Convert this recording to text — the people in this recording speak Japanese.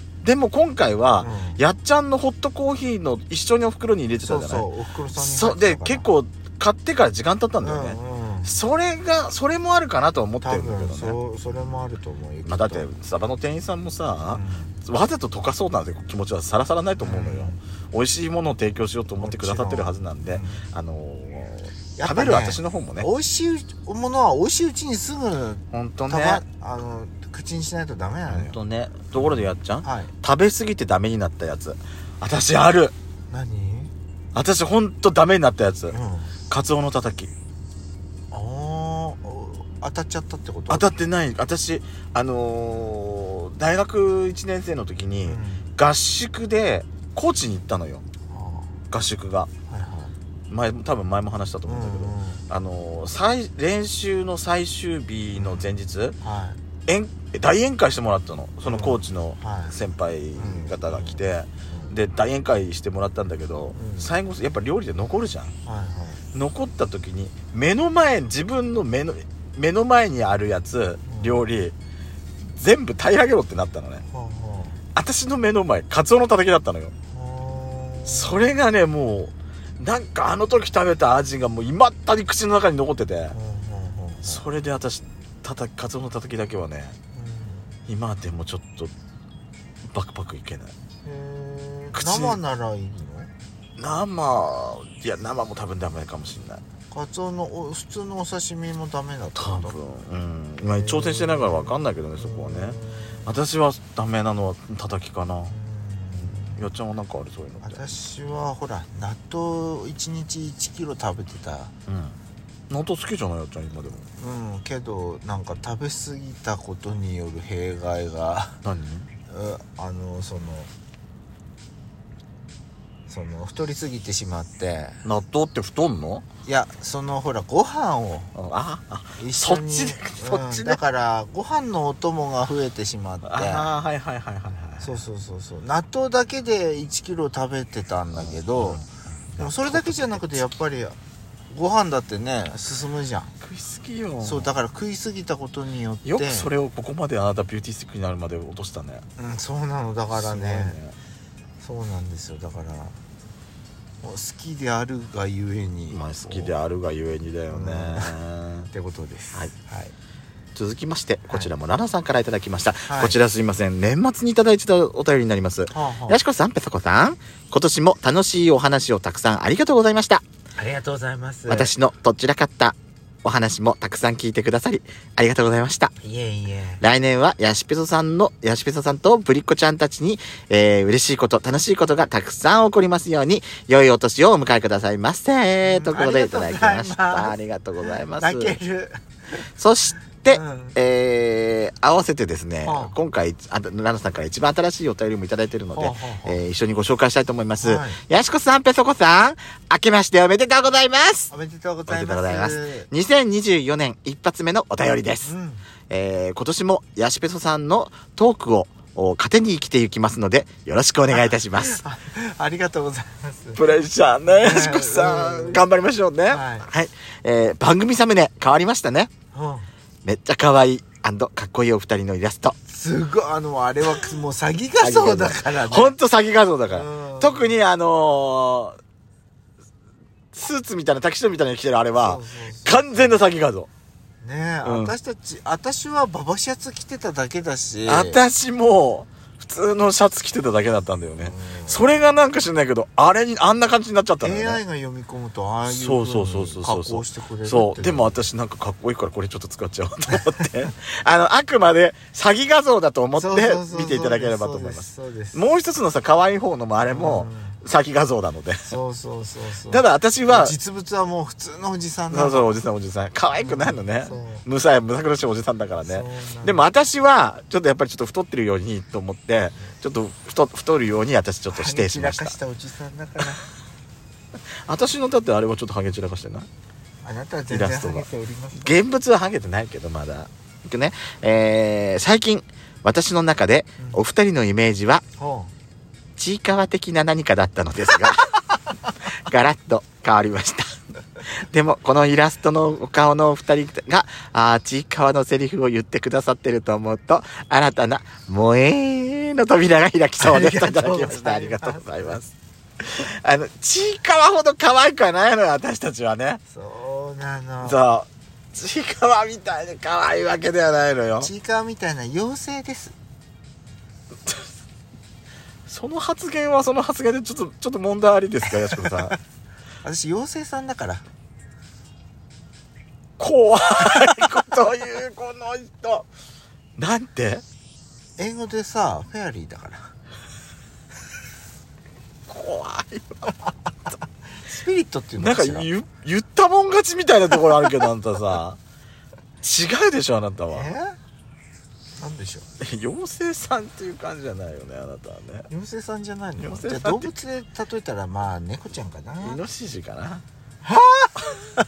でも今回は、うんやっちゃんのホットコーヒーの一緒にお袋に入れてそたうじゃないそう、おふくろさんにそうで結構買ってから時間経ったんだよね、うんうんそれがそれもあるかなとは思って多るんだけ分どねそうそれもあると思うよまあだっきてとサバの店員さんもさう、んわざと溶かそうなんて気持ちはさらさらないと思うのよ、うん美味しいものを提供しようと思ってくださってるはずなんで、うんあのーや食っぱねべる私の方もね美味しいものは美味しいうちにすぐ本当たねま、あの口にしないとダメなの本よ当ねところでやっちゃん、はい食べ過ぎてダメになったやつ私ある何私ほんとダメになったやつうんカツオのたたきあー当たっちゃったってこと当たってない私あのー大学1年生の時に、うん合宿で高知に行ったのよあ合宿がーはいはい前多分前も話したと思うんだけど、あのー最練習の最終日の前日は宴大宴会してもらったのその高知のいはい先輩方が来てうんで大宴会してもらったんだけど、うん最後やっぱ料理で残るじゃんはいはい残った時に目の前自分の目の目の前にあるやつうん料理全部平らげろってなったのねは私の目の前カツオのたたきだったのよあはあそれがねもうなんかあの時食べた味がもういまだに口の中に残っててうんうんうんうんそれで私たたカツオのたたきだけはね今でもちょっとバクバクいけないうんへー口に生ならいいの生いや生も多分ダメかもしれないカツオのお普通のお刺身もダメだった多分うんまあ挑戦してないから分かんないけどねそこはね私はダメなのはたたきかなよっちゃんはなんかあるそういうのって私はほら納豆1日1キロ食べてたうん納豆好きじゃないよっちゃん今でもうんけどなんか食べ過ぎたことによる弊害が 何うあのそのその太りすぎてしまって納豆って太んのいやそのほらご飯をああ一緒にそっちねうんそっちねだからご飯のお供が増えてしまってああはいはいはいはいはいそうそうそうそう納豆だけで1キロ食べてたんだけど、でもそれだけじゃなくてやっぱりご飯だってね進むじゃん、食いすぎよそうだから食い過ぎたことによってよくそれをここまであなたビューティースティックになるまで落としたねうん、そうなのだからねすごいそうなんですよだからもう好きであるがゆえにまあ好きであるがゆえにだよねってことですはいはい、続きましてこちらもラナさんからいただきました、はいこちらすいません年末にいただいてたお便りになりますはあはやしこさんぺそこさん今年も楽しいお話をたくさんありがとうございましたあ、ありがとうございます私のどちらかったお話もたくさん聞いてくださりありがとうございましたいえいえ来年はヤシペソさんのヤシペソさんとぶりっ子ちゃんたちに、えー、嬉しいこと楽しいことがたくさん起こりますように良いお年をお迎えくださいませ、うんということでいただきましたあありりがとうございます泣けるそして、うんえー合わせてですね、はあ今回あ奈々さんから一番新しいお便りもいただいてるので、はあはあはあえー一緒にご紹介したいと思います、はいやしこさんペソコさん明けましておめでとうございますおめでとうごおめざいでとまうすございます2024年一発目のお便りです、うんえー今年もヤシペソさんのトークをお糧に生きていきますのでよろしくお願いいたしますあありがとうございます プレッシャーねやしこうん頑張りましょうねは、はいいえー番組サムネ変わりましたねうんめっちゃ可愛いかっこいいお二人のイラストすごいあのあれはもう詐欺画像だからねほんと詐欺画像だから、うん特にあのースーツみたいなタキシードみたいなの着てるあれはそうそう完全な詐欺画像、そうねえ、うん私たち私はババシャツ着てただけだし私も普通のシャツ着てただけだったんだよね、うんそれがなんか知んないけどあれにあんな感じになっちゃったんだよね AI が読み込むとああいうそうそうそう風にそう加そう工してくれるってねそうでも私なんかかっこいいからこれちょっと使っちゃおうと思ってあのあくまで詐欺画像だと思ってそうそうそう見ていただければと思いますそうですそうですもう一つのさ可愛い方のもあれも詐欺画像なのでそうそうそうそうただ私はそ実物はもう普通のおじさんなうのそうおじさんおじさん可愛くないのねそうむさやむさ苦しいおじさんだからそうねなのでも私はちょっとやっぱりちょっと太ってるようにと思ってちょっと太太るように私ちょっと指定しましはげ散たらかしたおじさんだから私のだってあれはちょっとハゲ散らかしてないあなたは全イ然ラストハがゲております現物はハゲてないけどまだいくねえー最近私の中でうんお二人のイメージはほちいかわ的な何かだったのです がガラッと変わりましたでもこのイラストのお顔のお二人があーちいかわのセリフを言ってくださってると思うと新たな「萌え」の扉が開きそうですありがとうございますただきましたありがとうございますあの、ちいかわほど可愛くはないのよ、私たちはね。そうなのそう。ちいかわみたいに可愛いわけではないのよ。ちいかわみたいな妖精ですその発言はその発言でちょっと、ちょっと問題ありですか、やしこさん。私妖精さんだから怖いこと言う、この人。なんて英語でさフェアリーだから怖い。スピリットっていうなのんかかしら言、言ったもん勝ちみたいなところあるけど、あんたさ。違うでしょ、あなたは。えなんでしょう妖精さんっていう感じじゃないよね、あなたはね。妖精さんじゃないのじ妖ゃ精あさん動って物で例えたらまあ猫ちゃんかなイノシシかなは